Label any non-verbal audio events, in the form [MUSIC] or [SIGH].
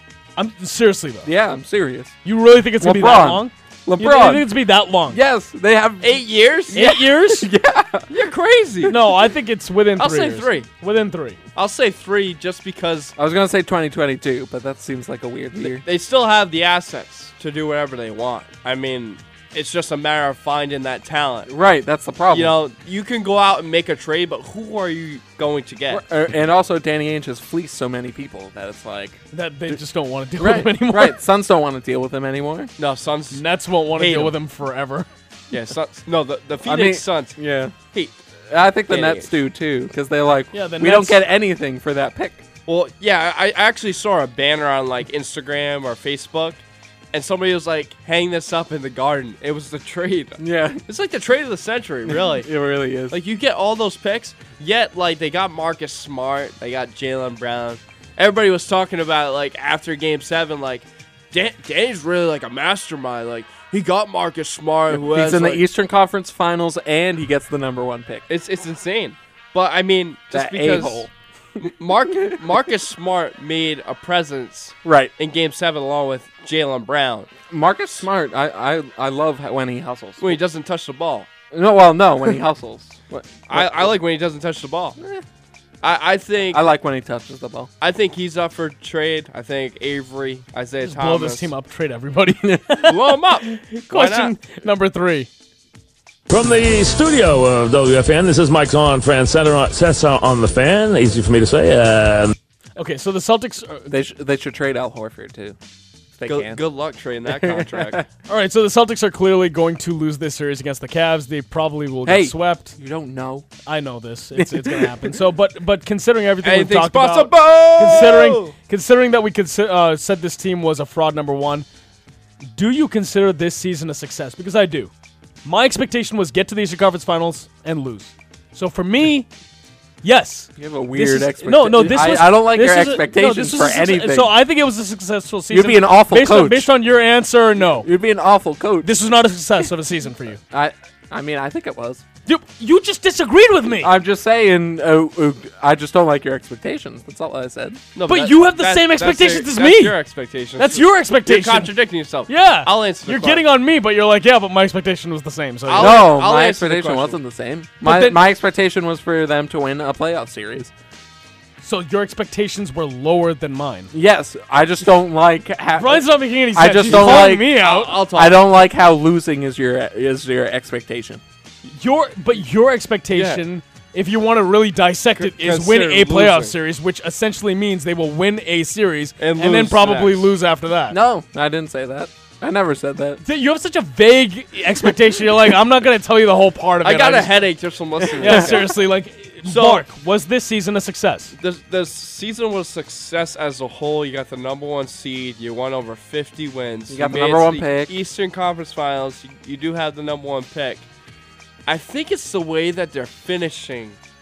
I'm seriously though. Yeah, I'm serious. You really think it's gonna be that LeBron. long? LeBron. You really think it's gonna be that long? Yes, they have eight years. Eight years? [LAUGHS] yeah. You're crazy. No, I think it's within. I'll three say years. three. Within three. I'll say three just because I was gonna say 2022, but that seems like a weird year. they still have the assets to do whatever they want. I mean, it's just a matter of finding that talent. Right, that's the problem. You know, you can go out and make a trade, but who are you going to get? Uh, and also Danny Ainge has fleeced so many people that it's like That they just don't want to deal right, with him anymore. Right, Suns don't want to deal with him anymore. No, Suns. [LAUGHS] Nets won't want to Hate deal him. with him forever. Yeah, Suns. No, the, the I Phoenix mean- Suns. Yeah, Hey, I think the Danny Nets Ainge. do too because they're like, Yeah, the we don't Nets- get anything for that pick. Well, yeah, I I actually saw a banner on like Instagram or Facebook, and somebody was like, "Hang this up in the garden." It was the trade. Yeah, It's like the trade of the century, [LAUGHS] really. it really is. Like you get all those picks, yet like they got Marcus Smart, they got Jalen Brown. Everybody was talking about like after Game Seven, like Dan- Danny's really like a mastermind. Like he got Marcus Smart, who He's has, in the like- Eastern Conference Finals and he gets the number one pick. It's it's insane. But I mean, just That because [LAUGHS] a-hole. M- Mark Marcus Smart made a presence Right. in Game Seven along with Jalen Brown Marcus Smart, I I, I love how, when he hustles. when he doesn't touch the ball. No, well, no, when [LAUGHS] he hustles. What- I, I like when he doesn't touch the ball. I, I think Eh. I like when he touches the ball. I think he's up for trade. I think Avery, Isaiah Just blow Thomas. this team up, trade everybody. [LAUGHS] blow him up. question number three. From the studio of WFN, this is Mike's on Fan Center on, Sessa on the Fan. Easy for me to say. Uh, Okay, so the Celtics. uh, Are, They sh- they should trade Al Horford too. They good, can. good luck [LAUGHS] trading that contract. All right, so the Celtics are clearly going to lose this series against the Cavs. They probably will Hey, get swept. You don't know. I know this. It's, it's going to happen. So, but but considering everything we've Anything's talked about, possible! Oh! considering considering that we consi- uh, said this team was a fraud number one, do you consider this season a success? Because I do. My expectation was get to the Eastern Conference Finals and lose. So for me, yes. You have a This weird is- expectation. No, no, this I- was- I don't like this your is a- no, expectations this was for a success- anything. So I think it was a successful season. You'd be an awful based On, coach. based on your answer, no. You'd be an awful coach. This was not a success of a season for you. I, I mean, I think it was. You, you just disagreed with me. I'm just saying. Uh, uh, I just don't like your expectations. That's all I said. No, But that- you have the that- same that's expectations your- as that's me. Your expectations. That's your expectation. You're contradicting yourself. Yeah. I'll answer. The You're getting on me, but you're like, yeah, but my expectation was the same. So I'll- no, I'll my answer the question. expectation wasn't the same. But My then- my expectation was for them to win a playoff series. So your expectations were lower than mine. Yes, I just don't like. Ha- Brian's not making any I sense. just He's don't calling like me out. I'll talk. I don't like how losing is your is your expectation. Your but your expectation, if you want to really dissect it, is win consider a playoff losing. series, which essentially means they will win a series and, And then lose probably next. lose after that. No, I didn't say that. I never said that. Th- You have such a vague expectation. You're like, I'm not going to tell you the whole part of it. I got a just- headache just from listening. Yeah, to that. seriously. Like, So- Mark, was this season a success? The, the season was success as a whole. You got the number one seed. You won over 50 wins. You got made the it number to one the pick. Eastern Conference Finals. You, you do have the number one pick. I think it's the way that they're finishing